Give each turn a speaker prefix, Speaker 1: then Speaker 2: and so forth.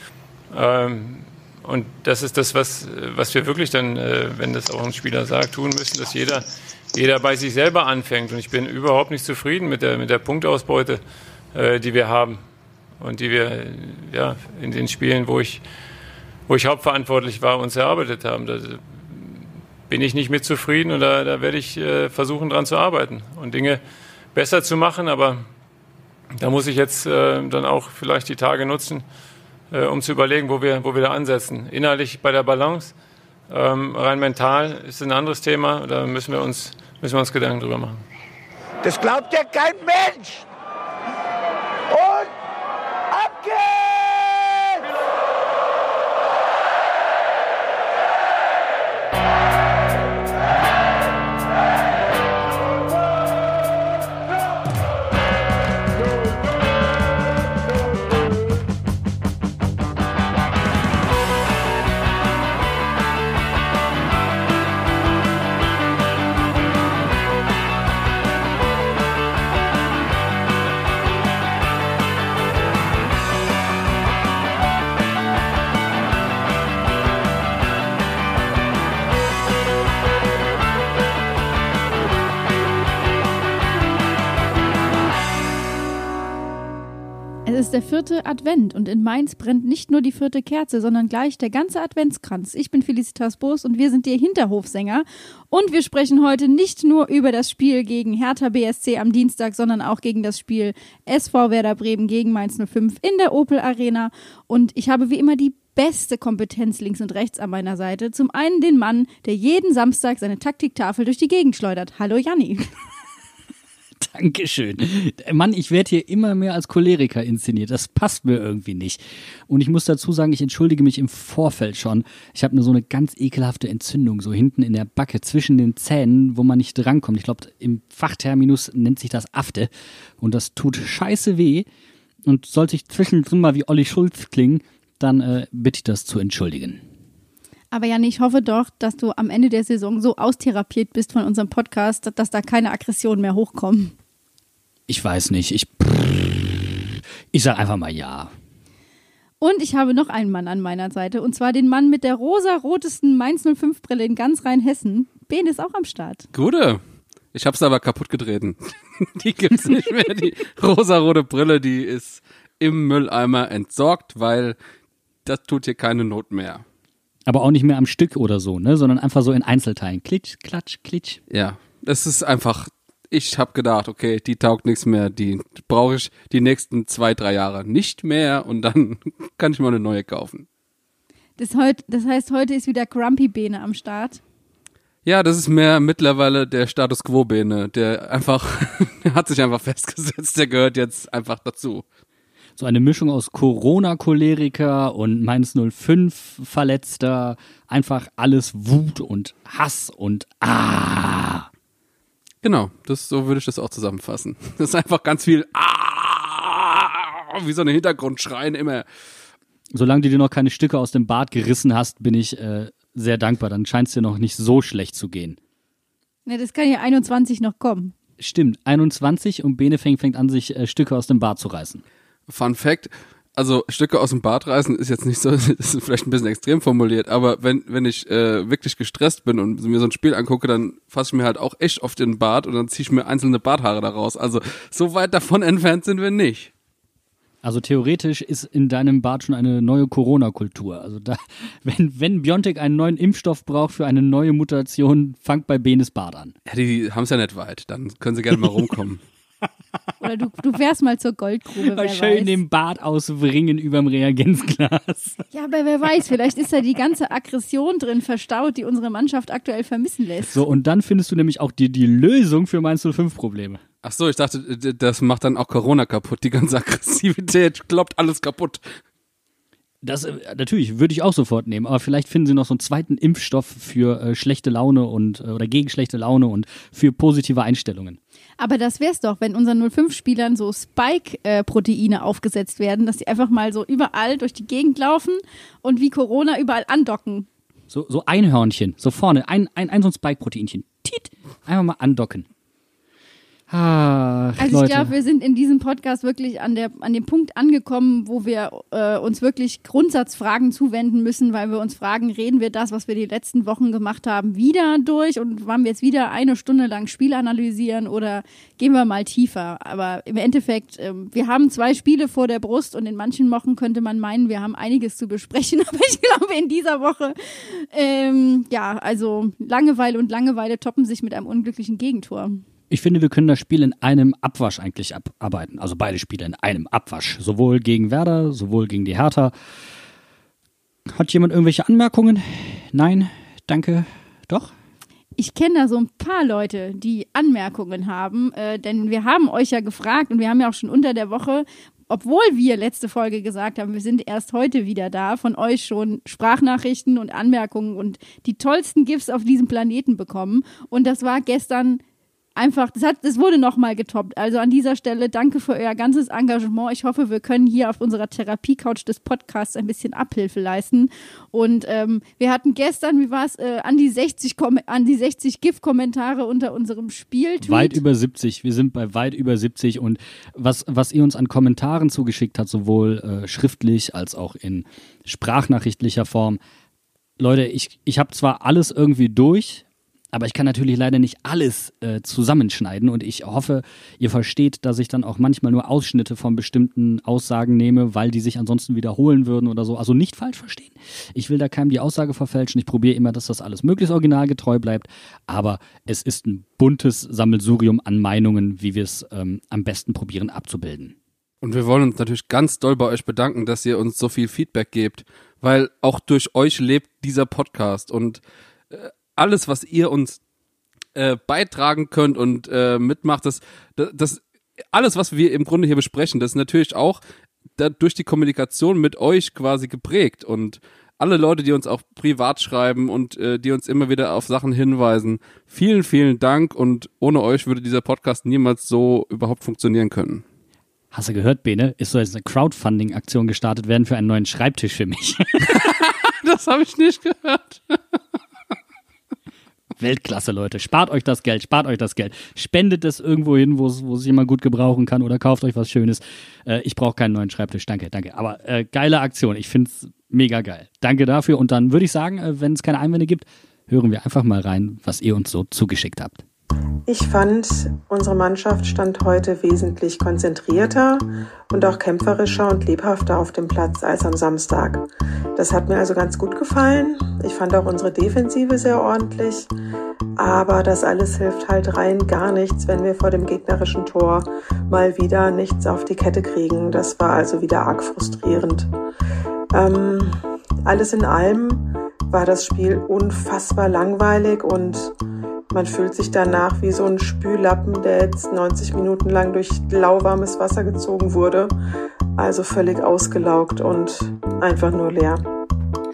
Speaker 1: Ähm, und das ist das, was, was wir wirklich dann, äh, wenn das auch ein Spieler sagt, tun müssen, dass jeder, jeder bei sich selber anfängt. Und ich bin überhaupt nicht zufrieden mit der, mit der Punktausbeute, äh, die wir haben. Und die wir ja, in den Spielen, wo ich, wo ich hauptverantwortlich war, uns erarbeitet haben. Da bin ich nicht mit zufrieden und da, da werde ich äh, versuchen, dran zu arbeiten und Dinge besser zu machen. Aber da muss ich jetzt äh, dann auch vielleicht die Tage nutzen, äh, um zu überlegen, wo wir, wo wir da ansetzen. Innerlich bei der Balance, ähm, rein mental ist ein anderes Thema. Da müssen wir uns, müssen wir uns Gedanken drüber machen.
Speaker 2: Das glaubt ja kein Mensch. Und ab geht's!
Speaker 3: Ist der vierte Advent und in Mainz brennt nicht nur die vierte Kerze, sondern gleich der ganze Adventskranz. Ich bin Felicitas Boos und wir sind die Hinterhofsänger. Und wir sprechen heute nicht nur über das Spiel gegen Hertha BSC am Dienstag, sondern auch gegen das Spiel SV Werder Bremen gegen Mainz 05 in der Opel Arena. Und ich habe wie immer die beste Kompetenz links und rechts an meiner Seite. Zum einen den Mann, der jeden Samstag seine Taktiktafel durch die Gegend schleudert. Hallo Janni.
Speaker 4: Dankeschön. Mann, ich werde hier immer mehr als Choleriker inszeniert. Das passt mir irgendwie nicht. Und ich muss dazu sagen, ich entschuldige mich im Vorfeld schon. Ich habe nur so eine ganz ekelhafte Entzündung, so hinten in der Backe zwischen den Zähnen, wo man nicht drankommt. Ich glaube, im Fachterminus nennt sich das Afte. Und das tut scheiße weh. Und sollte ich zwischendrin mal wie Olli Schulz klingen, dann äh, bitte ich das zu entschuldigen.
Speaker 3: Aber Jan, ich hoffe doch, dass du am Ende der Saison so austherapiert bist von unserem Podcast, dass da keine Aggressionen mehr hochkommen.
Speaker 4: Ich weiß nicht. Ich, ich sag einfach mal ja.
Speaker 3: Und ich habe noch einen Mann an meiner Seite, und zwar den Mann mit der rosa-rotesten Mainz 05-Brille in ganz Rheinhessen. Ben ist auch am Start.
Speaker 5: Gute. Ich hab's aber kaputt getreten. Die gibt's nicht mehr. Die rosa-rote Brille, die ist im Mülleimer entsorgt, weil das tut hier keine Not mehr.
Speaker 4: Aber auch nicht mehr am Stück oder so, ne? Sondern einfach so in Einzelteilen. Klitsch, klatsch, klitsch.
Speaker 5: Ja. Es ist einfach, ich habe gedacht, okay, die taugt nichts mehr, die brauche ich die nächsten zwei, drei Jahre nicht mehr und dann kann ich mal eine neue kaufen.
Speaker 3: Das, heut, das heißt, heute ist wieder Grumpy Bene am Start.
Speaker 5: Ja, das ist mehr mittlerweile der Status Quo Bene, der einfach, der hat sich einfach festgesetzt, der gehört jetzt einfach dazu
Speaker 4: so eine Mischung aus Corona-Choleriker und Mainz 05 Verletzter, einfach alles Wut und Hass und ah.
Speaker 5: Genau, das so würde ich das auch zusammenfassen. Das ist einfach ganz viel ah, wie so eine Hintergrundschreien immer.
Speaker 4: Solange du dir noch keine Stücke aus dem Bad gerissen hast, bin ich äh, sehr dankbar. Dann scheint es dir noch nicht so schlecht zu gehen.
Speaker 3: Ne, das kann ja 21 noch kommen.
Speaker 4: Stimmt, 21 und Bene fängt, an, sich äh, Stücke aus dem Bad zu reißen.
Speaker 5: Fun Fact, also Stücke aus dem Bad reißen ist jetzt nicht so, ist vielleicht ein bisschen extrem formuliert, aber wenn, wenn ich äh, wirklich gestresst bin und mir so ein Spiel angucke, dann fasse ich mir halt auch echt oft in den Bart und dann ziehe ich mir einzelne Barthaare daraus. Also so weit davon entfernt sind wir nicht.
Speaker 4: Also theoretisch ist in deinem Bart schon eine neue Corona-Kultur. Also da, wenn, wenn Biontech einen neuen Impfstoff braucht für eine neue Mutation, fangt bei Benes Bart an.
Speaker 5: Ja, die haben es ja nicht weit. Dann können sie gerne mal rumkommen.
Speaker 3: Oder du, du fährst mal zur Goldgrube. Mal
Speaker 4: schön
Speaker 3: weiß.
Speaker 4: den Bart auswringen überm Reagenzglas.
Speaker 3: Ja, aber wer weiß, vielleicht ist da die ganze Aggression drin verstaut, die unsere Mannschaft aktuell vermissen lässt.
Speaker 4: So, und dann findest du nämlich auch die, die Lösung für Mainz 05-Probleme.
Speaker 5: Ach so, ich dachte, das macht dann auch Corona kaputt. Die ganze Aggressivität kloppt alles kaputt.
Speaker 4: Das äh, natürlich würde ich auch sofort nehmen, aber vielleicht finden sie noch so einen zweiten Impfstoff für äh, schlechte Laune und äh, oder gegen schlechte Laune und für positive Einstellungen.
Speaker 3: Aber das wär's doch, wenn unseren 05-Spielern so Spike-Proteine aufgesetzt werden, dass sie einfach mal so überall durch die Gegend laufen und wie Corona überall andocken.
Speaker 4: So, so Einhörnchen, so vorne, ein, ein, ein so ein Spike-Proteinchen. Tiet, einfach mal andocken. Ach,
Speaker 3: Also ich glaube, wir sind in diesem Podcast wirklich an, der, an dem Punkt angekommen, wo wir äh, uns wirklich Grundsatzfragen zuwenden müssen, weil wir uns fragen, reden wir das, was wir die letzten Wochen gemacht haben, wieder durch und wollen wir jetzt wieder eine Stunde lang Spiel analysieren oder gehen wir mal tiefer? Aber im Endeffekt, ähm, wir haben zwei Spiele vor der Brust und in manchen Wochen könnte man meinen, wir haben einiges zu besprechen, aber ich glaube in dieser Woche, ähm, ja, also Langeweile und Langeweile toppen sich mit einem unglücklichen Gegentor.
Speaker 4: Ich finde, wir können das Spiel in einem Abwasch eigentlich abarbeiten. Also beide Spiele in einem Abwasch. Sowohl gegen Werder, sowohl gegen die Hertha. Hat jemand irgendwelche Anmerkungen? Nein? Danke? Doch?
Speaker 3: Ich kenne da so ein paar Leute, die Anmerkungen haben, äh, denn wir haben euch ja gefragt und wir haben ja auch schon unter der Woche, obwohl wir letzte Folge gesagt haben, wir sind erst heute wieder da, von euch schon Sprachnachrichten und Anmerkungen und die tollsten GIFs auf diesem Planeten bekommen. Und das war gestern einfach, das, hat, das wurde nochmal getoppt. Also an dieser Stelle danke für euer ganzes Engagement. Ich hoffe, wir können hier auf unserer Therapie-Couch des Podcasts ein bisschen Abhilfe leisten. Und ähm, wir hatten gestern, wie war es, äh, an die 60, Kom an die 60 GIF-Kommentare unter unserem Spiel.
Speaker 4: Weit über 70. Wir sind bei weit über 70 und was, was ihr uns an Kommentaren zugeschickt hat, sowohl äh, schriftlich als auch in sprachnachrichtlicher Form. Leute, ich, ich habe zwar alles irgendwie durch, aber ich kann natürlich leider nicht alles äh, zusammenschneiden und ich hoffe, ihr versteht, dass ich dann auch manchmal nur Ausschnitte von bestimmten Aussagen nehme, weil die sich ansonsten wiederholen würden oder so. Also nicht falsch verstehen. Ich will da keinem die Aussage verfälschen. Ich probiere immer, dass das alles möglichst originalgetreu bleibt, aber es ist ein buntes Sammelsurium an Meinungen, wie wir es ähm, am besten probieren abzubilden.
Speaker 5: Und wir wollen uns natürlich ganz doll bei euch bedanken, dass ihr uns so viel Feedback gebt, weil auch durch euch lebt dieser Podcast und alles, was ihr uns äh, beitragen könnt und äh, mitmacht, das, das, das, alles, was wir im Grunde hier besprechen, das ist natürlich auch da, durch die Kommunikation mit euch quasi geprägt und alle Leute, die uns auch privat schreiben und äh, die uns immer wieder auf Sachen hinweisen, vielen, vielen Dank und ohne euch würde dieser Podcast niemals so überhaupt funktionieren können.
Speaker 4: Hast du gehört, Bene? Ist so jetzt eine Crowdfunding-Aktion gestartet werden für einen neuen Schreibtisch für mich.
Speaker 5: das habe ich nicht gehört.
Speaker 4: Weltklasse, Leute. Spart euch das Geld, spart euch das Geld. Spendet es irgendwo hin, wo es jemand gut gebrauchen kann oder kauft euch was Schönes. Äh, ich brauche keinen neuen Schreibtisch, danke, danke. Aber äh, geile Aktion, ich finde es mega geil. Danke dafür und dann würde ich sagen, äh, wenn es keine Einwände gibt, hören wir einfach mal rein, was ihr uns so zugeschickt habt.
Speaker 6: Ich fand, unsere Mannschaft stand heute wesentlich konzentrierter und auch kämpferischer und lebhafter auf dem Platz als am Samstag. Das hat mir also ganz gut gefallen. Ich fand auch unsere Defensive sehr ordentlich. Aber das alles hilft halt rein gar nichts, wenn wir vor dem gegnerischen Tor mal wieder nichts auf die Kette kriegen. Das war also wieder arg frustrierend. Ähm, alles in allem war das Spiel unfassbar langweilig und man fühlt sich danach wie so ein Spüllappen, der jetzt 90 Minuten lang durch lauwarmes Wasser gezogen wurde. Also völlig ausgelaugt und einfach nur leer.